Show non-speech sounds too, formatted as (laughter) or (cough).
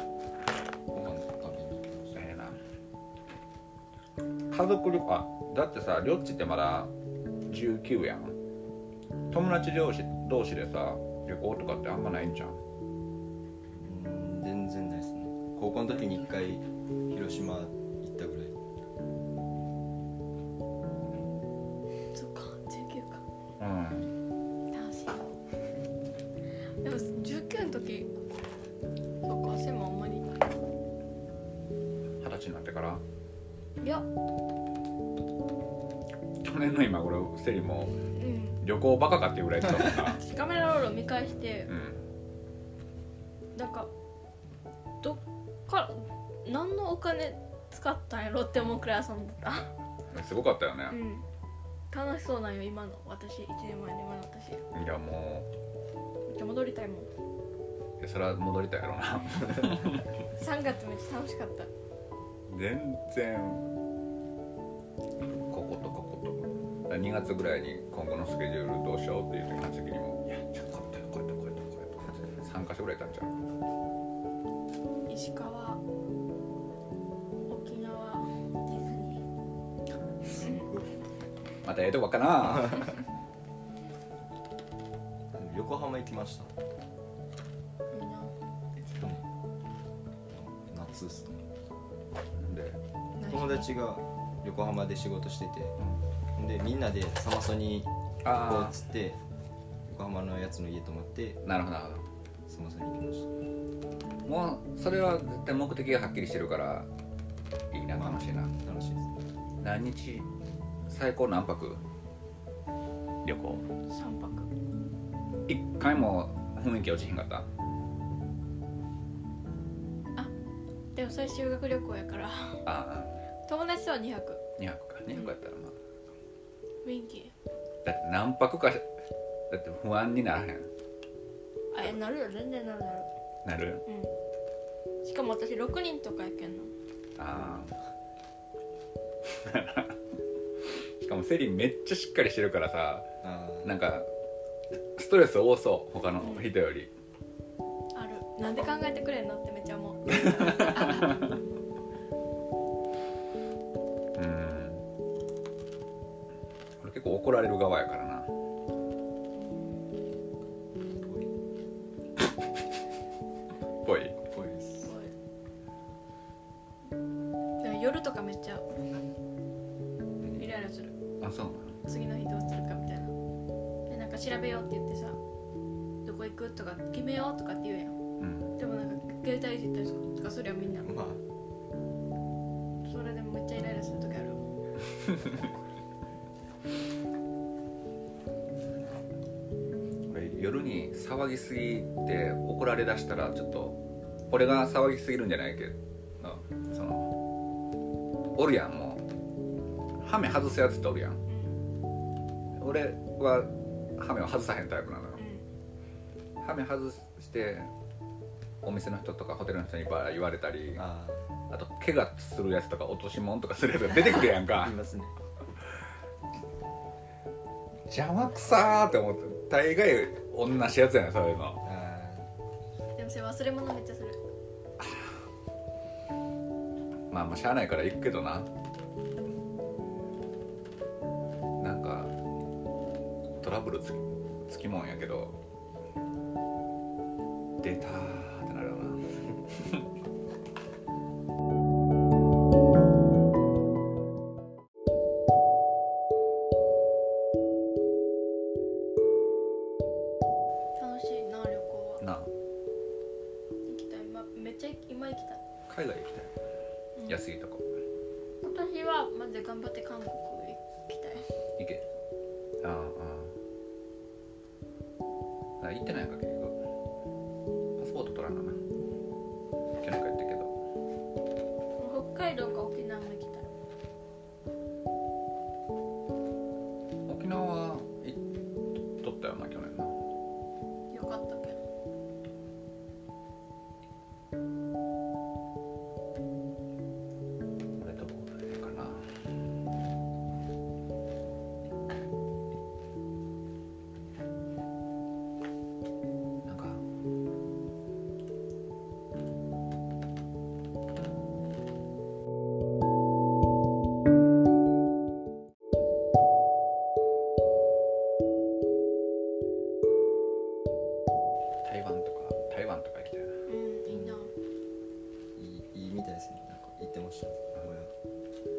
ご飯食べに行きましたええな家族旅行あだってさりょっちってまだ19やん友達同士同士でさ旅行とかってあんまないんじゃんうん全然ないですね高校の時に一回広島行ったぐらいそっか19かうん楽しいでも19の時そっか汗もあんまり二十歳になってからいや去年の今頃セリうもん旅行バカかっていうぐらいだったもん (laughs) なカメラロールを見返してうんなんかどっから何のお金使ったんやろって思うくらい遊んでたすごかったよねう、ん楽しそうなんよ今の私1年前の今の私めいやもっちゃ戻りたいもんういやそれは戻りたいやろう (laughs) な3月めっちゃ楽しかった全然こことここと2月ぐらいに今後のスケジュールどうしようっていう時の時にも「いやちょっとこうやってこうやってこうやってこうやって」3か所ぐらいいたんちゃう石川沖縄ディズニーまたええとこか (laughs) な横浜行きましたいいな夏ですねで何友達が横浜で仕事しててでみんなでサマソニ行こうあっつって横浜のやつの家泊まってあなるほどなるほサマソニ行きましたどもうそれは絶対目的がはっきりしてるからいいな楽しいな楽しいです何日最高何泊旅行3泊一回も雰囲気落ちひんかったでもそれ修学旅行やからああ友達とは2泊2泊か2泊やったらまあ雰囲気だって何泊かしだって不安にならへあんえなるよ全然なるなるなるうんしかも私6人とかやけんのああ (laughs) しかもセリめっちゃしっかりしてるからさあーなんかストレス多そう他の人より、あるなんで考えてくれんのってめっちゃ (laughs) 思ううん、俺結構怒られる側やからなぽぽいいぽいですでも夜とかめっちゃイライラするあそうなの次の日どうするかみたいなでなんか調べようって言ってさどこ行くとか決めようとかって言うやんうんでもなんか携帯いじったりとかするやんみんなまあそれでもめっちゃイライラする時ある俺夜に騒ぎすぎて怒られだしたらちょっと俺が騒ぎすぎるんじゃないけどうんそのおるやんもうハメ外すやつっておるやんうん俺はハメを外さへんタイプなのようんハメ外してお店の人とかホテルの人にバー言われたりああと怪我するやつとか落とし物とかするやつが出てくるやんあかいますね邪魔くさーって思って大概同じやつやねんそういうのあでもそれ忘れ物めっちゃするまあまあしゃあないから行くけどななんかトラブルつきつきもんやけど出たーってなるよな楽しいな旅行はなあ行きたい、ま、めっちゃ今行きたい、海外行きたいうん、安いとこ今年はまず頑張って韓国行きたい行けあああああ行ってないか結局パスポート取らんのな去年から言ってるけど北海道か沖縄も行きたい沖縄行っとったよな去年なよかったけど俺とこかななんか台湾とか台湾とか行きたいなうんいいなーいいいいみたいですねなんか言ってましたね